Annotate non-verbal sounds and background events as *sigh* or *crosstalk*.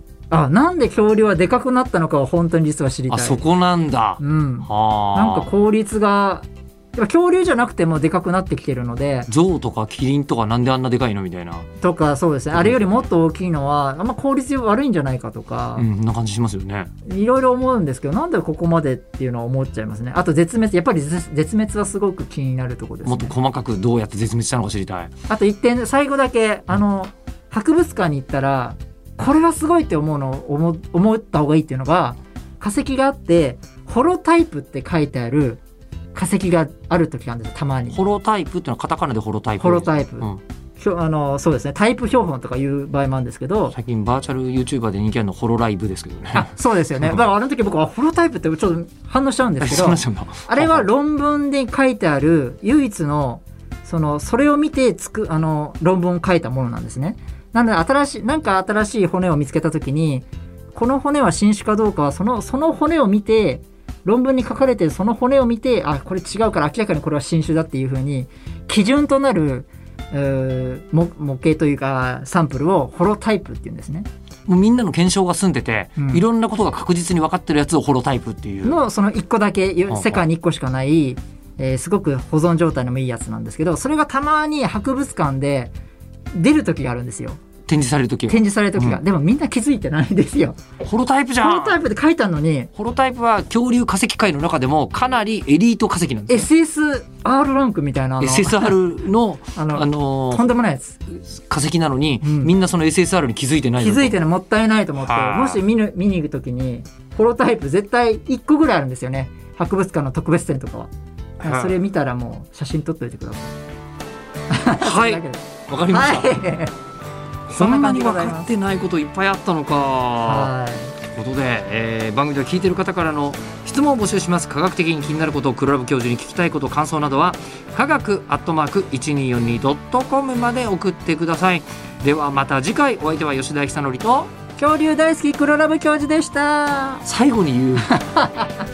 あなんで恐竜はでかくなったのかを本当に実は知りたい。あそこなんだ。うん、なんはかあ。効率がやっぱ恐竜じゃなくてもでかくなってきてるので象とかキリンとかなんであんなでかいのみたいな、とかそうですねあれよりもっと大きいのはあんま効率悪いんじゃないかとかう、ん、な感じしますよね。いろいろ思うんですけどなんでここまでっていうのは思っちゃいますねあと絶滅やっぱり絶絶滅はすごく気になるところです、もねっと、細かくどうやって絶滅したのか知りたい。あと一点最後だけあの博物館に行ったらこれはすごいって思うのを思う思った方がいいっていうのが化石があってホロタイプって書いてある化石がある時があるんですよたまにホロタイプってのはカタカナでホロタイプ。ホロタイプ、うんひょあのそうですねタイプ標本とかいう場合もあるんですけど最近バーチャル YouTuber で人気あるのホロライブですけどね。あ *laughs* そうですよねうだんからあの時僕はホロタイプってちょっと反応しちゃうんですけそうどなんですよあれは論文で書いてある唯一のそのそれを見てつくあの論文を書いたものなんですねなので新しいなんか新しい骨を見つけた時にこの骨は新種かどうかはそのその骨を見て論文に書かれてるその骨を見てあこれ違うから明らかにこれは新種だっていうふうに基準となるうー模模型というかサンプルをホロタイプっていうんですねもうみんなの検証が済んでて、うんいろんなことが確実に分かってるやつをホロタイプっていう。のその1個だけんうん世界に1個しかない、えーすごく保存状態のもいいやつなんですけどそれがたまに博物館で出る時があるんですよ展示される時は展示される時が、うんでもみんな気づいてないんですよ。ホロタイプじこゃのタイんプで書いたのにホロタイプは恐竜化石界の中でもかなりエリート化石なんですよ SSR ランクみたいなあの SSR の、あのあのーとんでもないです化石なのに、うんみんなその SSR に気づいてない気のとづいてるのもったいないと思ってはあもし見ぬ見に行く時にホロタイプ絶対1個ぐらいあるんですよね博物館の特別展とかは。だからそれ見たらもう写真撮っといてください。はいそれだけでわかりました、はい。そそんんなな感にじで分ございますかってないこといっぱいあったのか。はいということで、えー番組では聞いてる方からの質問を募集します科学的に気になることを黒ラブ教授に聞きたいこと感想などは科学アットマーク 1242.com まで送ってくださいではまた次回お相手は吉田久典と恐竜大好き黒ラブ教授でした。 *laughs* 最後に言う